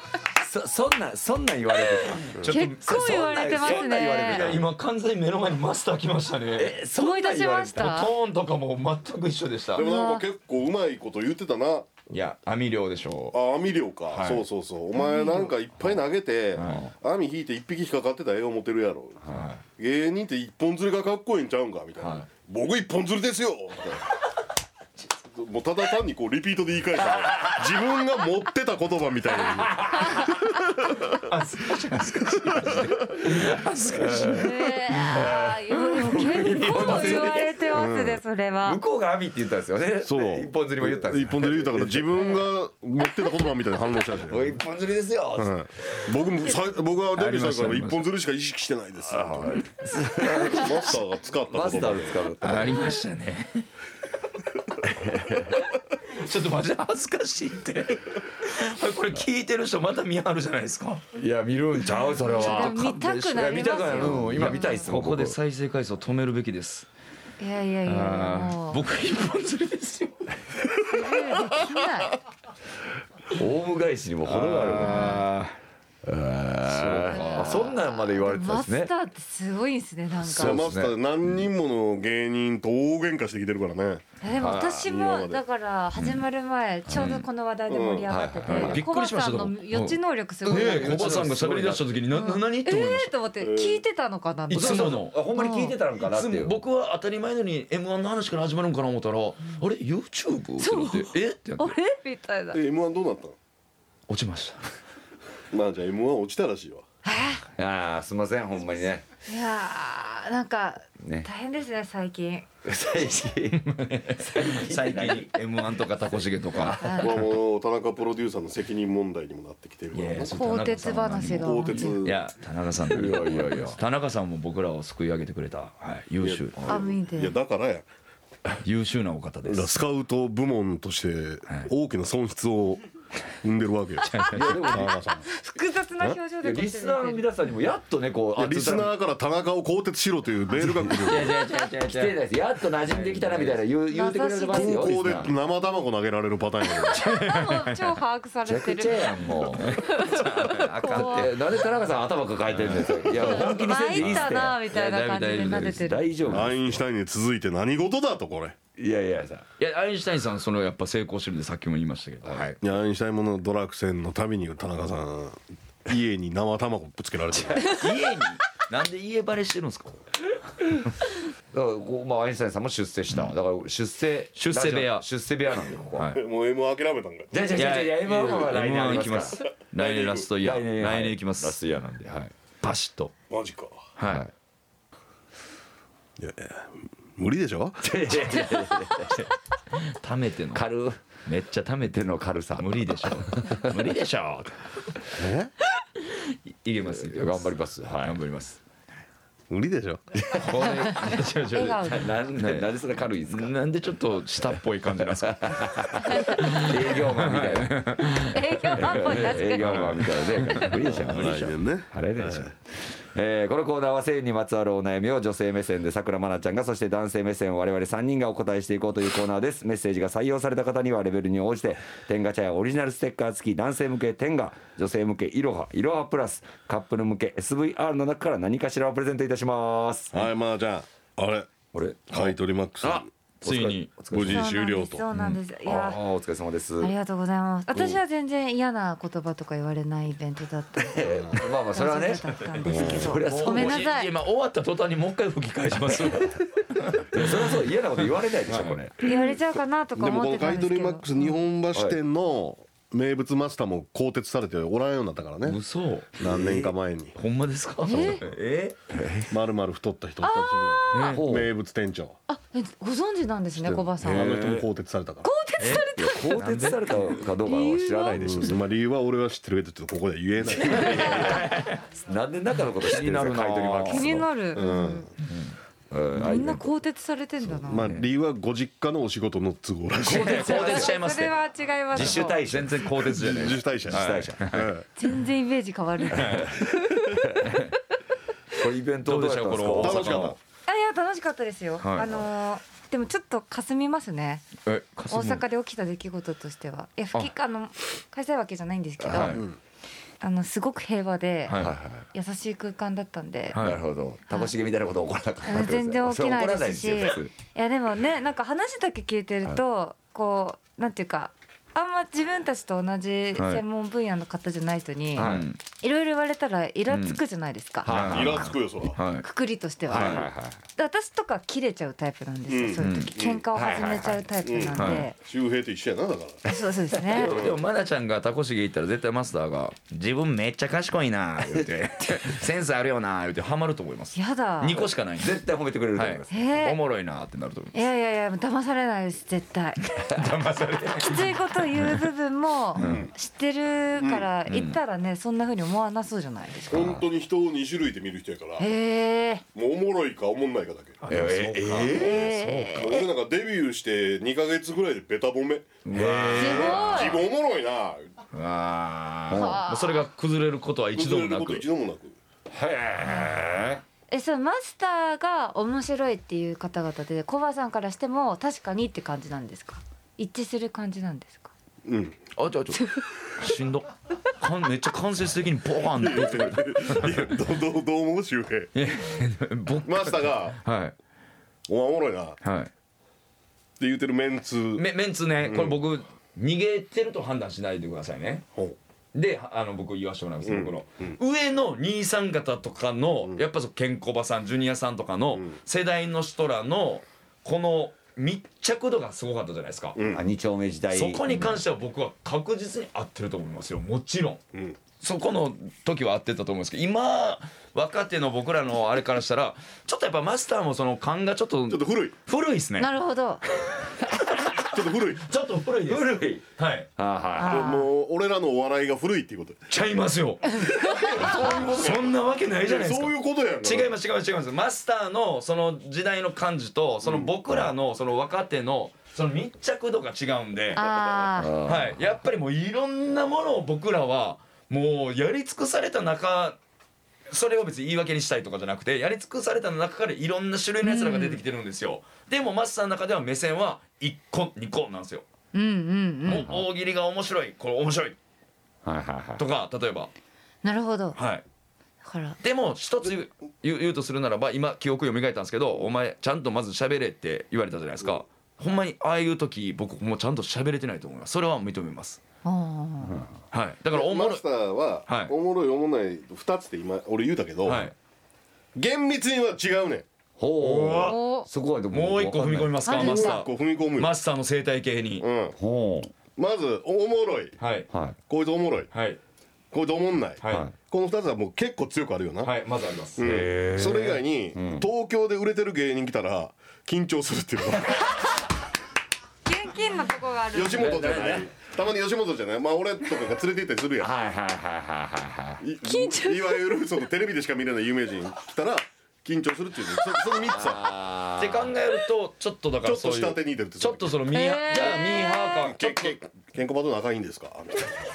そそんなそんなん言われて結構言われてますそんなん言われてねた今完全に目の前にマスター来ましたねえそん思いな出んし言わまれしてたたーンとかも全く一緒でしたでもなんか結構うまいこと言ってたなうんいや網漁でしょあ網漁か、いそうそうそうお前なんかいっぱい投げて、網引いて一匹引っかかってたらええ思ってるやろ、芸人って一本釣りがかっこいいんちゃうんかみたいな、はい僕一本釣りですよみたいなもうただ単にこうリピートで言い返したね自分が持ってた言葉みたいなえーいやでも結構言われてますねそれは向こうが網って言ったんですよねで一本釣りも言ったんですよ一本釣り言ったから自分が持ってた言葉みたいな反応したし、おい一本釣りですよ、うん僕もさい僕はデビューしたから一本釣りしか意識してないですマスターが使ったマス言ター葉を使うありましたね ちょっとマジで恥ずかしいってこれ聞いてる人また見張るじゃないですかいや見るんちゃうそれは見たくなり見またすくなるようん今見たいっすもこんこで再生回数を止めるべきですいやいやいやもう僕一本釣りですよできないオウム返しにも程があるもんあそんなんまで言われてたんマですねスターってすごいんですねなんそうかマスター何人もの芸人と大喧嘩してきてるからねでも私今まもでだから始まる前ちょうどこの話題で盛り上がってうんはいてコバさんの予知能力すごいなねえ小バさんが喋り出した時にな何って思いまえしーと思って聞いてたのかなといつものあほんまに聞いてたのかなってたいう僕は当たり前のように M1 の話から始まるんかな思ったらあれ YouTube ってなってえってなあってれみたいなえ m 1どうなった落ちましたのまあじゃあ m 1落ちたらしいわああすいませんほんまに ねいやーなんかね大変ですね最近最近最近 M1 とかタコシゲとかこれはもう田中プロデューサーの責任問題にもなってきてるからね鋼鉄話が鋼鉄いや田中さんいやいやいや田中さんも僕らを救い上げてくれた、はい、優秀網いやでだからや優秀なお方でだからすスカウト部門として大きな損失を生んでるわけよ複雑な表情でリスナーの皆さんにもやっとねこういやリスナーから田中を鋼鉄しろというメールが来る来てないですやっと馴染んできたなみたいな言う言うてくれてますよ高リス校でナー生卵投げられるパターンやけども超把握さめちれゃてくちゃるやん もうあかんってなんで田中さん頭抱えてるんですよいや本気にせんでい参いっすったなみたいな感じで撫でねてる大丈夫アインシュタインに続いて何事だとこれいやいやさいやアインシュタインさんそのやっぱ成功してるんでさっきも言いましたけど、はい、いやアインシュタインものドラクセンのために田中さん家に生卵ぶつけられてる家になんで家バレしてるんですかだからこうまあアインシュタインさんも出世しただから出世出世部屋出世部屋なんでここははい もう M 諦めたんかじゃあじゃあじゃあじゃあ M1 は来年あり M1 行きますまかす来年ラストイヤ来ー年来年行きまラスすトイヤーなんではいバシッとマジかはい、無理でしょ貯めての軽っめっちゃ貯めて手のの軽さ無理 でしょ無理でしょえいいけますいけ頑ます張りますはい頑張ります 無理でしょこれ違う違う違う笑顔で なんでなんでそんな軽いんですかなんでちょっと下っぽい感じなんですか営業マンみたいな営業マンっぽごい確かに笑顔が見たらねかっこいいでしょ無理でしょ来年ねあれでしょ、えーこのコーナーは性にまつわるお悩みを女性目線でさくらまなちゃんがそして男性目線を我々3人がお答えしていこうというコーナーですメッセージが採用された方にはレベルに応じて天ガチャやオリジナルステッカー付き男性向け天ガ女性向けいろはいろはプラスカップル向け SVR の中から何かしらをプレゼントいたしますはいまなちゃんあれあれ買い取りマックス あついにお疲れ無事終了とそうなんですそうなんですいあやーお疲れ様ですありがとうございます私は全然嫌な言葉とか言われないイベントだったんでえーまあまあそれはね大丈夫だったんですけどそれはそうごめんなさい今終わった途端にもう一回吹き返します。それはそう嫌なこと言われ ないでしょこれ言われちゃうかなとかでもこ思っのてた買いんです取けりマッどクス日本橋店の名物マスターも更迭されておらんようになったからね嘘。何年か前にほんまですか。えまるまる太った人おったでしあょ名物店長あえご存知なんですね小バさんあはの人も更迭されたから更迭されたかどうかは知らないでしょうんまあ理由は俺は知ってるけどちょっとここでは言 えないなんで中のこと知ってるんですか買い取りマックス気のになるうんみんな更迭されてんだなまあ理由はご実家のお仕事の都合らしいえ。肯定しちゃいますそれね。は違います自主退社全然肯定じゃない。自主退社自主退社え全然イメージ変わるあいやこれイベントどうやったんですかどうでしょうこの大阪の楽しかっ楽しかったですはよ、いあのーでもちょっとかすみますねえ、大阪で起きた出来事としてはいやあ吹きあの返せるわけじゃないんですけど、はいあのすごく平和で、はいはいはい優しい空間だったんで、はいなるほどたこしげみたいなこと起こらなかっあたの全然起きないですしそれ怒らないですよ普通いやでもねなんか話だけ聞いてると、こうなんていうかあんま自分たちと同じはい専門分野の方じゃない人に、はいうんい、ろいろ言われたらイラつくじゃないですか、えイラつくよそらはい。くくりとしては、はいはいはいで私とか切れちゃうタイプなんですよ、うんそういう時うん喧嘩を始めちゃうタイプなんで、はいはい周平と一緒やなだかそうそうで すねでもまなちゃんがタコシゲ行ったら絶対マスターが「自分めっちゃ賢いな」言う て「センスあるよな」言うてハマると思いますやだ2個しかないんで絶対褒めてくれるとは思いいますへーおもろいなってなると思いいやいやいや騙されないです絶対 ます騙されてきついこと言う部分も知ってるから言ったらねそんな風に思わなそうじゃないですから本当に人を2種類で見る人やからへえもうおもろいかおもんないかだけええええもう俺なんかデビューして2か月ぐらいでベタ褒めーす自ごい分おもろいなああそれが崩れることは一度もるなことく一度もなく えそうマスターが面白いっていう方々でコバさんからしても確かにって感じなんですか一致する感じなんですかうんあちょ ちょしんどかんめっちゃ間接的にボーンって 言ってくいやどどうどう思う周平るボッマスターがはい「お前おもろいな」ってはい言うてるメンツメメンツねこれ僕、逃げてると判断しないでくださいねほであの僕言わせてもらいます、この上の兄さん方とかの、やっぱそのケンコバさんジュニアさんとかの世代の人らのこの密着度がすごかったじゃないですか、んあ二丁目時代そこに関しては僕は確実に合ってると思いますよもちろんううんそこの時は合ってたと思うんですけど今若手の僕らのあれからしたらちょっとやっぱマスターもその勘がちょっとちょっと古い古いですねなるほどちょっと古いちょっと古いです古いはいはあーもう俺らのお笑いが古いっていうことちゃいます よそんなわけないじゃないですかそういうことやんか違います違います違いますマスターのその時代の感じとその僕らのその若手のその密着度が違うん で、あいあははい、やっぱりもういろんなものを僕らはもうやり尽くされた中それを別に言い訳にしたいとかじゃなくてやり尽くされた中からいろんな種類のやつらが出てきてるんですよ、でもマスターの中では目線は1個2個なんですよ、うんうんうんもう大喜利が面白いこれ面白いはいはいはいとか例えばなるほどだはいからでも一つ言う言う言うとするならば今記憶蘇ったんですけど「お前ちゃんとまず喋れ」って言われたじゃないですか、ほんまにああいう時僕もうちゃんと喋れてないと思いますそれは認めますああはいだからおもマろいスターははいおもろいおもろない2つって今俺言うたけどはい、厳密には違うねんほおうそこはでもう一個踏み込みますかあるんだマスタこうー踏み込むよマスターの生態系に、うんほまずおもろいうはいうはいこいつおもろいはいこいつおもんないはい、はこの2つはもう結構強くあるよなはい、まずあります、うんへーそれ以外に東京で売れてる芸人来たら緊張するっていうのは キュンキュンのとこがある吉本じゃないたまに吉本じゃないまあ俺とかが連れて行ったりするやんはいはいはいはいはいいいわゆるそのテレビでしか見れない有名人来たら緊張するっていうのそその3つはって考えるとちょっとだかちょらっそとういう下手に出るってちょっとそのミーハー、えーじゃあミーハー感ちょけっとけ健康バトの仲いいんですかみたいなちょ